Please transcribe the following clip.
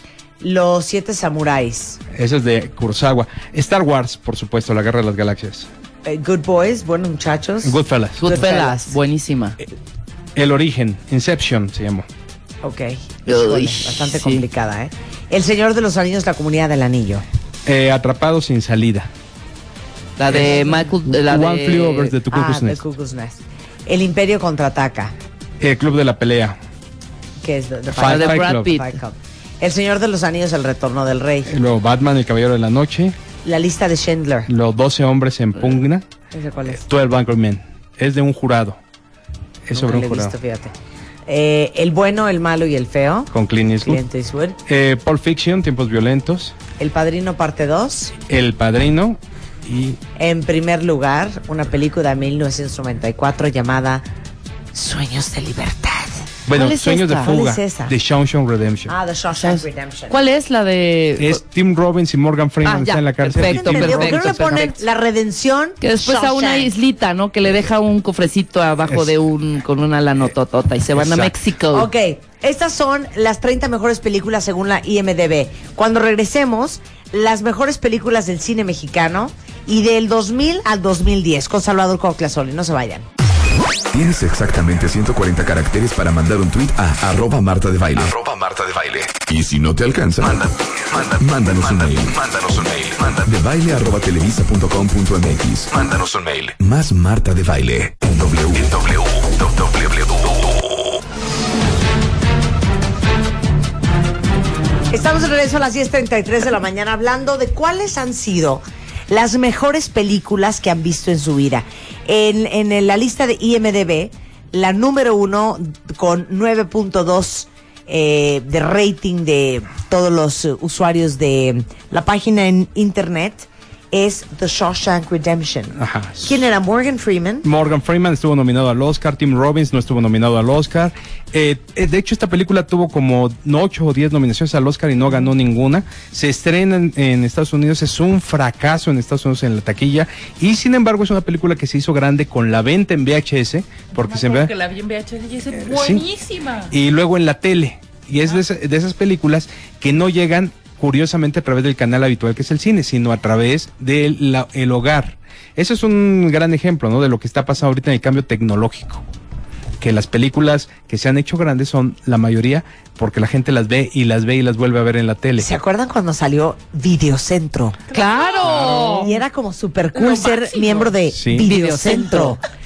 Los siete samuráis. Eso es de Kurosawa. Star Wars, por supuesto, la guerra de las galaxias. Eh, Good Boys, buenos muchachos. Goodfellas. Goodfellas. Goodfellas. Buenísima. El origen, Inception se llamó. Ok. Híjole, Uy, bastante sí. complicada, ¿eh? El Señor de los Anillos, la comunidad del anillo. Eh, Atrapado sin salida. La de Michael. La One de- Flew Over the Cuckoo's ah, Nest. The Cuckoo's Nest. El Imperio contraataca, Eh, Club de la pelea. que es The, the La Fight- de Fight Brad Club. Pitt. Fight Club. El Señor de los Anillos, el retorno del rey. Eh, Luego Batman, el caballero de la noche. La lista de Schindler. Los 12 hombres en pugna. ¿Ese cuál es? 12 Angry Men. Es de un jurado. Es sobre Nunca un lo he jurado. visto, fíjate. Eh, el bueno, el malo y el feo. Con Clint Eastwood. Clint Eastwood. Eh, Pulp Fiction, Tiempos Violentos. El Padrino parte 2. El Padrino. Y En primer lugar, una película de 1994 llamada Sueños de Libertad. bueno, ¿Cuál es Sueños esta? de ¿Cuál Fuga. es esa? De Shawshank Redemption. Ah, The Shawshank Redemption. ¿Cuál es la de.? es Tim Robbins y Morgan Freeman Ah, ya, están en la cárcel. perfecto, Tim Entendido, perfecto, ¿Por qué no le Robbins- ponen la redención? Que después a una Shawshank? islita, ¿no? Que le deja un cofrecito abajo Es- de un. con una lanototota y se van a Exacto. México. Ok, estas son las 30 mejores películas según la IMDB. Cuando regresemos, las mejores películas del cine mexicano y del 2000 al 2010 con Salvador Coclasoli. No se vayan. Tienes exactamente 140 caracteres para mandar un tweet a arroba Marta de Baile. Arroba Marta de Baile. Y si no te alcanza, mándanos un mail. Mándanos un mail. De baile arroba televisa.com.mx. Mándanos un mail. Más Marta de Baile. en W. En W. Estamos de regreso a las 10.33 de la mañana hablando de cuáles han sido las mejores películas que han visto en su vida. En, en el- la lista de IMDB, la número uno con 9.2 eh, de rating de todos los eh, usuarios de la página en internet es The Shawshank Redemption. Ajá. ¿Quién era? Morgan Freeman. Morgan Freeman estuvo nominado al Oscar, Tim Robbins no estuvo nominado al Oscar. Eh, eh, de hecho, esta película tuvo como 8 o 10 nominaciones al Oscar y no ganó ninguna. Se estrena en, en Estados Unidos, es un fracaso en Estados Unidos en la taquilla. Y sin embargo, es una película que se hizo grande con la venta en VHS, porque se ve. Porque la vi en VHS y es Eh, sí. buenísima. Y luego en la tele. Y es de, esa- de esas películas que no llegan curiosamente a través del canal habitual que es el cine, sino a través del la- el hogar. Eso es un gran ejemplo, ¿no? De lo que está pasando ahorita en el cambio tecnológico. Que las películas que se han hecho grandes son la mayoría porque la gente las ve y las ve y las vuelve a ver en la tele. ¿Se acuerdan cuando salió Videocentro? ¡Claro! Y era como super cool ser máximo. miembro de Sí. Videocentro.